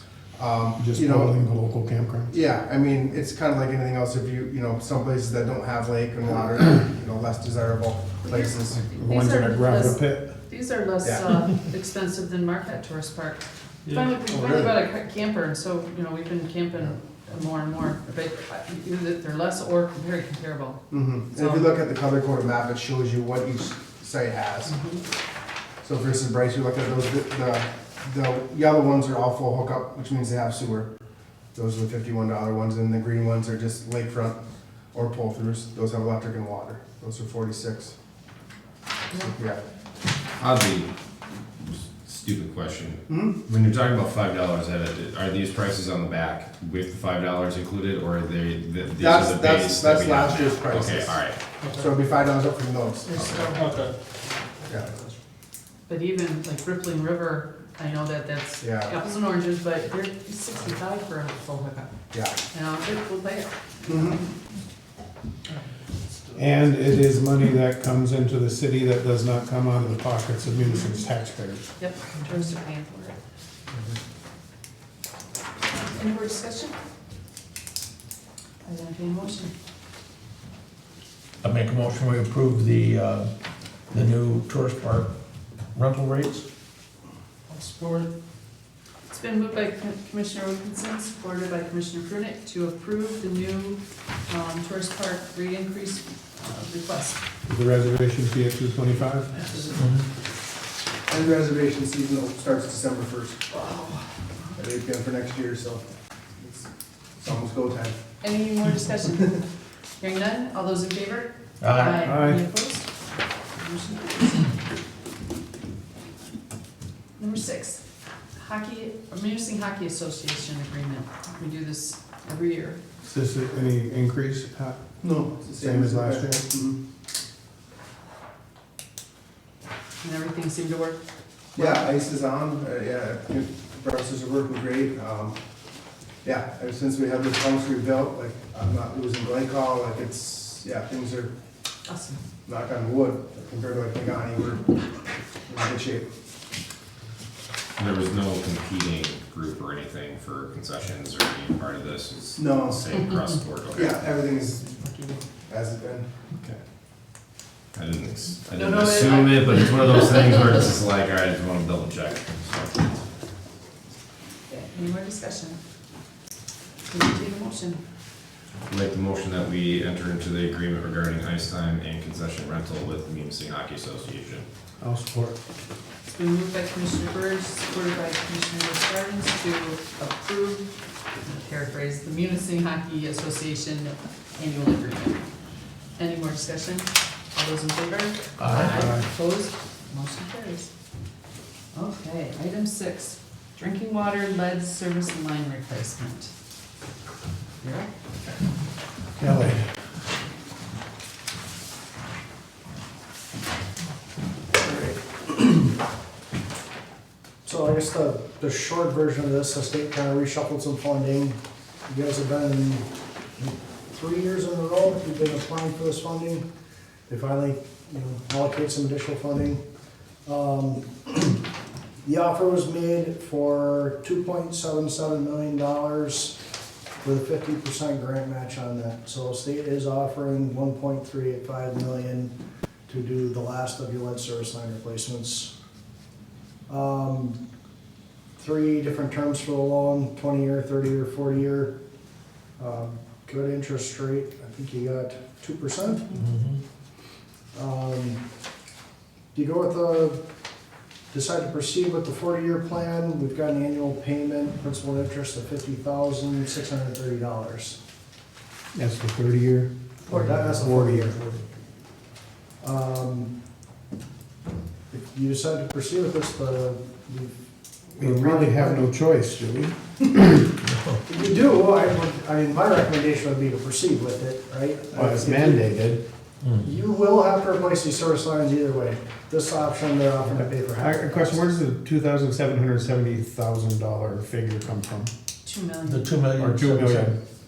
Um, Just you know, building the local campground. yeah, I mean, it's kind of like anything else. If you, you know, some places that don't have lake and water, you know, less desirable places. The These ones that are are gravel less- pit. These are less Yeah. uh, expensive than Marquette Tourist Park. Finally, we Oh, finally really? got a ca- camper, and so, you know, we've been camping more and more, but uh, either they're less or very comparable. hmm And if you look at the color coded map, it shows you what each site has. So versus Bryce, you look at those, the, the yellow ones are all full hookup, which means they have sewer. Those are the fifty-one dollar ones, and the green ones are just lakefront or pull-throughs. Those have electric and water. Those are forty-six. So, Yeah. Oddly, stupid question. Hmm? When you're talking about five dollars, are these prices on the back with the five dollars included, or are they? The, these That's- are the that's- that's base that we have last now? year's prices. Okay, all right. So it'll be five dollars up from those. There's still- Yeah. But even like Rippling River, I know that that's Yeah. apples and oranges, but they're sixty-five for a full hookup. Yeah. You know, they're- we'll pay it. And it is money that comes into the city that does not come out of the pockets of municipal taxpayers. Yep, in terms of paying for it. Any more discussion? I entertain a motion. I make a motion, we approve the, uh, the new tourist park rental rates. It's been moved by Com- Commissioner Wilkinson, supported by Commissioner Prunick, to approve the new um, tourist park rate increase uh, request. The reservation fee at two twenty-five? Mm-hmm. And reservation season starts December first. At eight PM for next year, so it's, it's almost go time. Any more discussion? Hearing none, all those in favor? Aye. Aye. Any opposed? Motion carries. Number six, hockey, Munising Hockey Association agreement. We do this every year. Is this any increase? Uh, No. It's the Same as last year? Mhm. And everything seemed to work. Mm-hmm. Yeah, ice is on, uh, yeah, I think processes are working great. Um, yeah, ever since we had this pumps rebuilt, like, I'm not losing glycol, like, it's, yeah, things are Awesome. knock on wood compared to like Pagani, we're we're in good shape. There was no competing group or anything for concessions or being part of this. It's No. the same across the board. Okay. Yeah, everything is Lucky you. as it's been. Okay. I didn't. Ex- I No, didn't no, it- assume it, but it's one of those things where it's just like, all right, I just want to double check. So. Okay, Any more discussion? Entertain a motion. Make the motion that we enter into the agreement regarding ice time and concession rental with Munising Hockey Association. I'll support. It's been moved by Commissioner Birch, supported by Commissioner Stern's to approve, paraphrase, the Munising Hockey Association annual agreement. Any more discussion? All those in favor? Opposed? Motion carries. Okay, item six, drinking water lead service line replacement. Vera? Kelly. So I guess the, the short version of this, the state kind of reshuffled some funding. You guys have been three years in a row, you've been applying for this funding. They finally, you know, allocate some additional funding. Um, The offer was made for two point seven seven million dollars with a fifty percent grant match on that. So state is offering one point three eight five million to do the last of your lead service line replacements. Um, three different terms for the loan, twenty year, thirty year, forty year. Um, good interest rate, I think you got two percent. Mhm. Um, you go with the, decide to proceed with the forty-year plan, we've got an annual payment, principal and interest of fifty thousand, six hundred and thirty dollars. That's the thirty-year? Or that- that's the forty-year. Um, if you decide to proceed with this, uh, the, the We really have no choice, do we? If you do, I would, I mean, my recommendation would be to proceed with it, right? Well, it's mandated. mm-hmm. You will have to replace these service lines either way. This option, they're offering to pay for half. A question, where does the two thousand seven hundred seventy thousand dollar figure come from? Two million. The two million. Or two million?